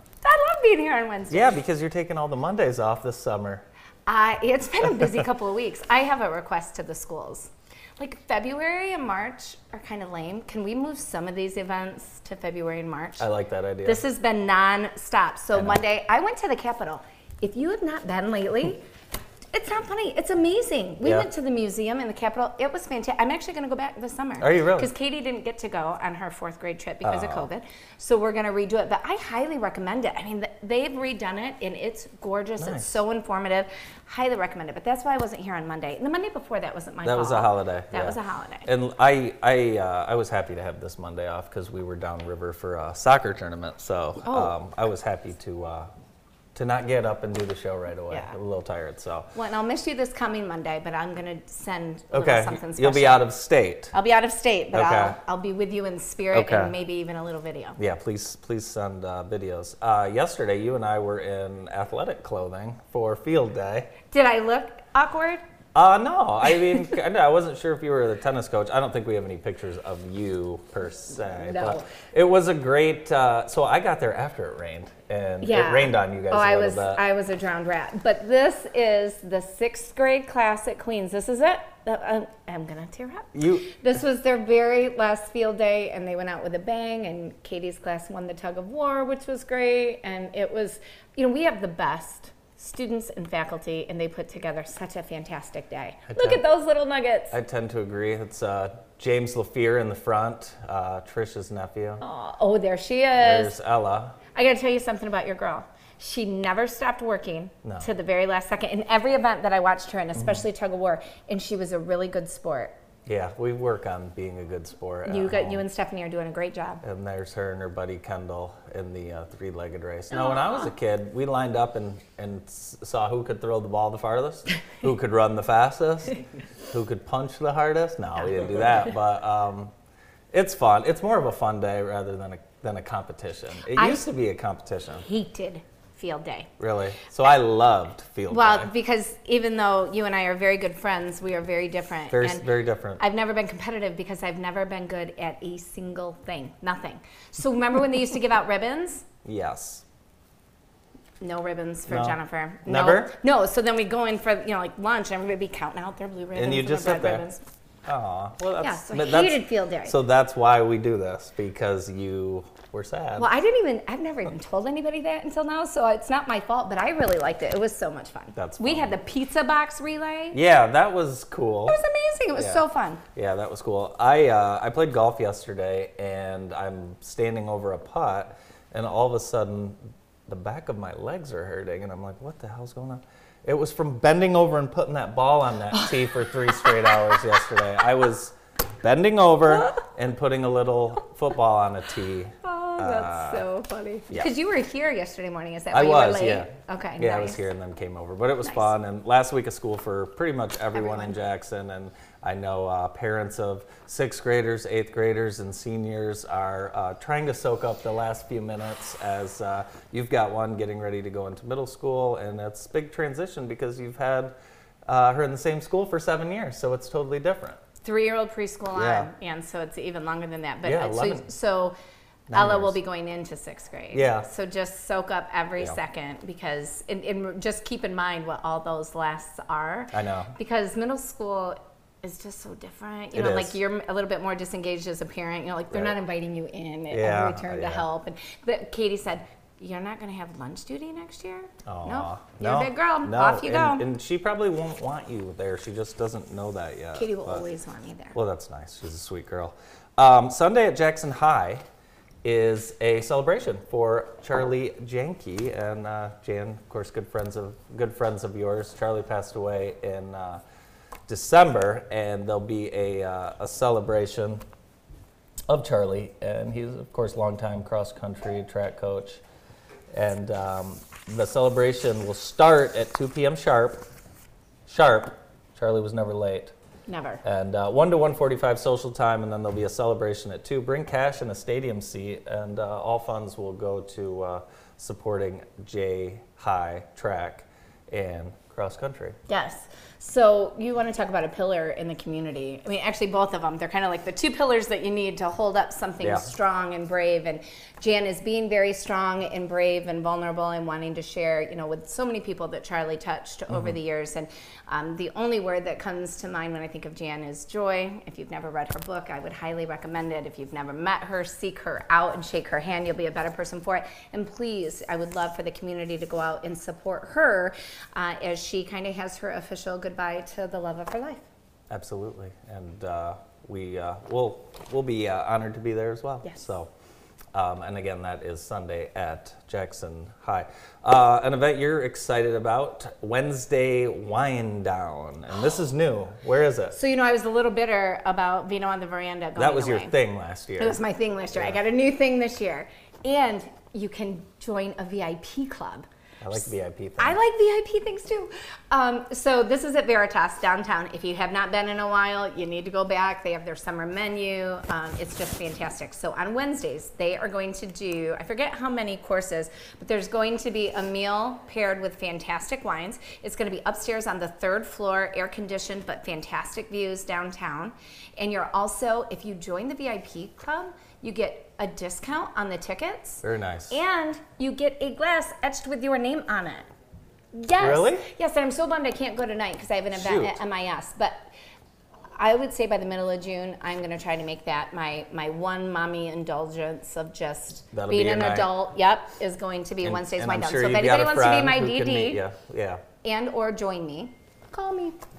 I love being here on Wednesday. Yeah, because you're taking all the Mondays off this summer. I, it's been a busy couple of weeks. I have a request to the schools. Like February and March are kind of lame. Can we move some of these events to February and March? I like that idea. This has been nonstop. So know. Monday, I went to the Capitol. If you have not been lately, it's not funny. It's amazing. We Yeah. went to the museum in the Capitol. It was fantastic. I'm actually going to go back this summer. Are you really? Oh. Because Katie didn't get to go on her fourth grade trip because of COVID. So we're going to redo it. But I highly recommend it. I mean, th- they've redone it and it's gorgeous. Nice. It's so informative. Highly recommend it. But that's why I wasn't here on Monday. The Monday before that wasn't my that was a fault. holiday. That yeah. was a holiday. And I, I, uh, I was happy to have this Monday off because we were downriver for a soccer tournament. So Oh. um, I was happy to uh, to not get up and do the show right away. Yeah. I'm a little tired, so well, and I'll miss you this coming Monday, but I'm going to send a little okay. something special. You'll be out of state. I'll be out of state, but Okay. I'll, I'll be with you in spirit Okay. and maybe even a little video. Yeah, please, please send uh, videos. Uh, yesterday, you and I were in athletic clothing for field day. Did I look awkward? Uh, no, I mean, I know- I wasn't sure if you were the tennis coach. I don't think we have any pictures of you per se. No. But it was a great. Uh, so I got there after it rained, and it rained on you guys Oh, a I little was bit. I was a drowned rat. But this is the sixth grade class at Queens. This is it. Uh, uh, I'm gonna tear up. you This was their very last field day, and they went out with a bang. And Katie's class won the tug of war, which was great. And it was, you know, we have the best students and faculty, and they put together such a fantastic day. Look tell- at those little nuggets. I tend to agree. It's uh, James LaFear in the front, uh, Trisha's nephew. Aw, oh, there she is. There's Ella. I gotta tell you something about your girl. She never stopped working No. Mm-hmm. to the very last second in every event that I watched her in, especially tug of war. And she was a really good sport. Yeah, we work on being a good sport. at You got home. you and Stephanie are doing a great job. And there's her and her buddy Kendall in the uh, three-legged race. Now, when I was a kid, we lined up and, and s- saw who could throw the ball the farthest, who could run the fastest, who could punch the hardest. No, we didn't do that, but um, it's fun. It's more of a fun day rather than a than a competition. It I- used to be a competition, Hated field day. really. So I loved field Well, day. because even though you and I are very good friends, we are very different. Very s- and very different. I've never been competitive because I've never been good at a single thing. Nothing. So remember when they used to give out ribbons? yes. No ribbons for No. Jennifer. Never? No. No. So then we go in for you know like lunch and everybody be counting out their blue ribbons you their just sit red there. ribbons. Aw, well, that's, so but I that's- hated field day. So that's why we do this because you were sad. Well, I didn't even, I've never even told anybody that until now, so it's not my fault, but I really liked it. It was so much fun. That's We fun. had the pizza box relay. yeah, that was cool. It was amazing. It was Yeah. so fun. Yeah, that was cool. I uh, I played golf yesterday, and I'm standing over a putt, and all of a sudden, the back of my legs are hurting, and I'm like, "What the hell's going on?" It was from bending over and putting that ball on that tee for three straight hours yesterday. I was bending over and putting a little football on a tee. Oh, that's so funny. Uh, yeah. Because you were here yesterday morning, is that why I Oh, you was, were late? yeah. Okay. Yeah, I nice. was here and then came over, but it was Nice. fun. And last week of school for pretty much everyone, in Everyone. Jackson, and I know uh, parents of sixth graders, eighth graders, and seniors are uh, trying to soak up the last few minutes as uh, you've got one getting ready to go into middle school, and it's big transition because you've had uh, her in the same school for seven years, so it's totally different. Three year old preschool Yeah. on, and so it's even longer than that. But Yeah, uh, so, 11. so Nine Ella will years. be going into sixth grade. Yeah. So just soak up every Yeah. second because, and, and just keep in mind what all those lasts are. I know. because middle school is just so different. You It know, is. like you're a little bit more disengaged as a parent. You know, like they're Right. not inviting you in at Yeah, every turn yeah. to help. And but Katie said, "You're not going to have lunch duty next year. Aw, no, you're a big girl. no, Off you and, go." And she probably won't want you there. She just doesn't know that yet. Katie will but- always want me there. Well, that's nice. She's a sweet girl. Um, Sunday at Jackson High is a celebration for Charlie Janke and uh, Jan, of course, good friends of good friends of yours. Charlie passed away in uh, December, and there'll be a, uh, a celebration of Charlie, and he's of course longtime cross country track coach. And um, the celebration will start at 2 p.m. sharp. Sharp. Charlie was never late. Never. And uh, 1 to 145 social time, and then there'll be a celebration at 2. Bring cash and a stadium seat, and uh, all funds will go to uh, supporting J High Track and cross country. Yes. So you want to talk about a pillar in the community. I mean, actually, both of them. They're kind of like the two pillars that you need to hold up something Yeah. strong and brave. And Jan is being very strong and brave and vulnerable and wanting to share, you know, with so many people that Charlie touched over Mm-hmm. the years. And um, the only word that comes to mind when I think of Jan is joy. If you've never read her book, I would highly recommend it. If you've never met her, seek her out and shake her hand. You'll be a better person for it. And please, I would love for the community to go out and support her uh, as she kind of has her official goodbye to the love of her life. Absolutely, and uh, we uh, will will be uh, honored to be there as well. Yes. So, um, and again, that is Sunday at Jackson High. Uh, an event you're excited about Wednesday Wine Down, and this is new. Where is it? So, you know, I was a little bitter about Vino on the Veranda going That was your away. thing last year. It was my thing last year. I Yeah. got a new thing this year. And you can join a VIP club. I like VIP thing. I like VIP things too. Um, so this is at Veritas downtown. If you have not been in a while, you need to go back. They have their summer menu. Um, it's just fantastic. So on Wednesdays, they are going to do I forget how many courses, but there's going to be a meal paired with fantastic wines. It's going to be upstairs on the third floor, air conditioned, but fantastic views downtown. And you're also, if you join the VIP club, you get a discount on the tickets. Very nice. And you get a glass etched with your name on it. Yes. Really? Yes, and I'm so bummed I can't go tonight because I have an event Shoot. at MIS. But I would say by the middle of June, I'm going to try to make that my my one mommy indulgence of just That'll being be your an night. adult. Yep, is going to be And- Wednesday's and my I'm done. sure so if you've got anybody a wants to be friend who my can meet DD you. yeah, and or join me, call me.